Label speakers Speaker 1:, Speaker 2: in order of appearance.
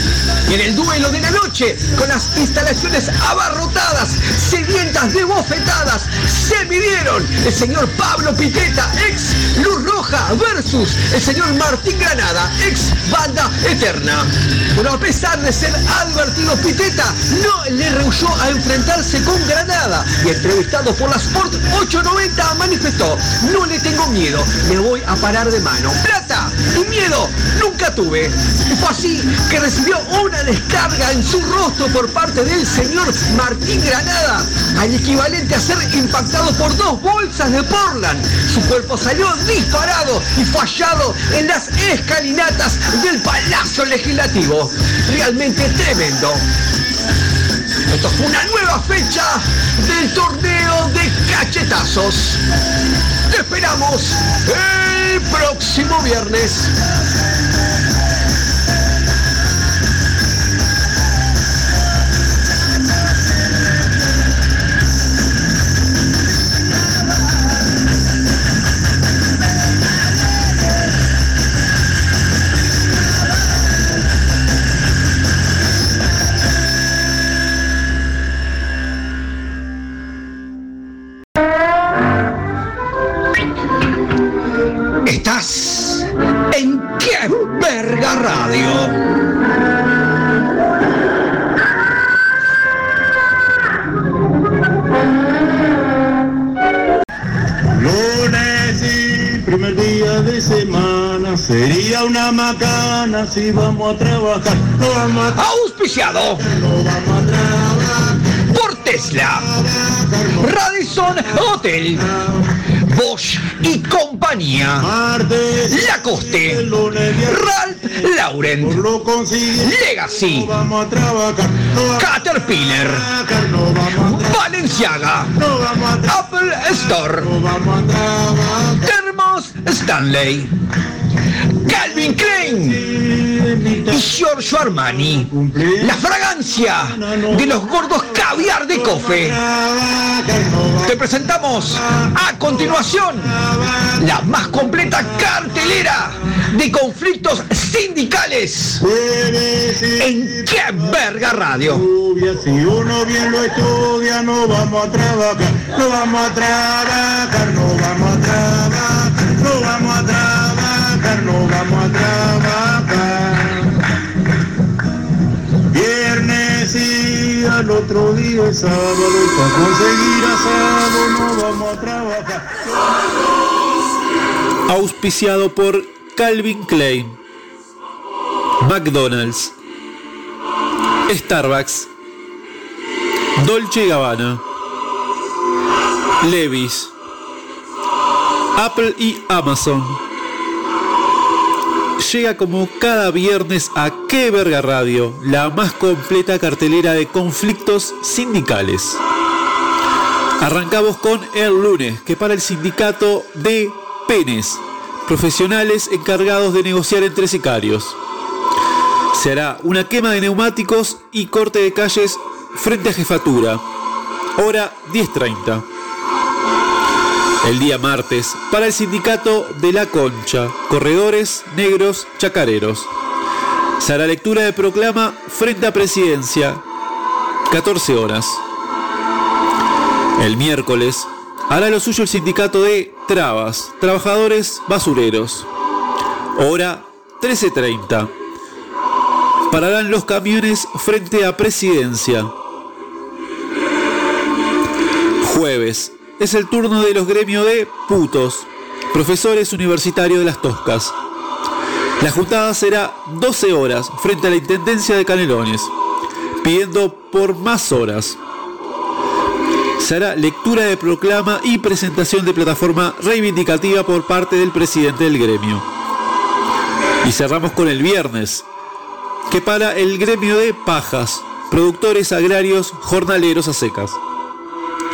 Speaker 1: Y en el duelo de la noche, con las instalaciones abarrotadas, sedientas de bofetadas, se midieron el señor Pablo Piteta, ex Versus el señor Martín Granada, ex Banda Eterna. Pero a pesar de ser advertido Piteta, no le rehuyó a enfrentarse con Granada y entrevistado por la Sport 890 manifestó, no le tengo miedo, me voy a parar de mano. Plata y miedo nunca tuve. Y fue así que recibió una descarga en su rostro por parte del señor Martín Granada, al equivalente a ser impactado por dos bolsas de Portland. Su cuerpo salió disparado y fallado en las escalinatas del Palacio Legislativo. Realmente tremendo. Esto fue una nueva fecha del torneo de cachetazos. Te esperamos el próximo viernes. En qué verga radio.
Speaker 2: Lunes y primer día de semana sería una macana si vamos a trabajar. No vamos a
Speaker 1: Auspiciado por Tesla, Radisson Hotel, Bosch y compañía, Lacoste, Ralph Lauren, Legacy, Caterpillar, Valenciaga, Apple Store, Thermos Star. Stanley, Calvin Klein y Giorgio Armani. La fragancia de los gordos caviar de Cofe. Te presentamos a continuación la más completa cartelera de conflictos sindicales en Qué Verga Radio.
Speaker 2: Si uno bien lo estudia, no vamos a trabajar, no vamos a trabajar, no vamos a trabajar, no vamos a trabajar, vamos a trabajar. Viernes y al otro día sábado, para conseguir asado no vamos a trabajar.
Speaker 3: Auspiciado por Calvin Klein, McDonald's, Starbucks, Dolce Gabbana, Levi's, Apple y Amazon. Llega como cada viernes a Qué Verga Radio, la más completa cartelera de conflictos sindicales. Arrancamos con el lunes, que para el sindicato de penes, profesionales encargados de negociar entre sicarios. Se hará una quema de neumáticos y corte de calles frente a jefatura. Hora 10.30. El día martes, para el sindicato de La Concha, corredores negros chacareros. Se hará lectura de proclama frente a presidencia. 14 horas. El miércoles, hará lo suyo el sindicato de Trabas, trabajadores basureros. Hora 13.30. Pararán los camiones frente a presidencia. Jueves. Es el turno de los gremios de putos, profesores universitarios de las Toscas. La juntada será 12 horas frente a la Intendencia de Canelones, pidiendo por más horas. Se hará lectura de proclama y presentación de plataforma reivindicativa por parte del presidente del gremio. Y cerramos con el viernes, que para el gremio de pajas, productores agrarios jornaleros a secas.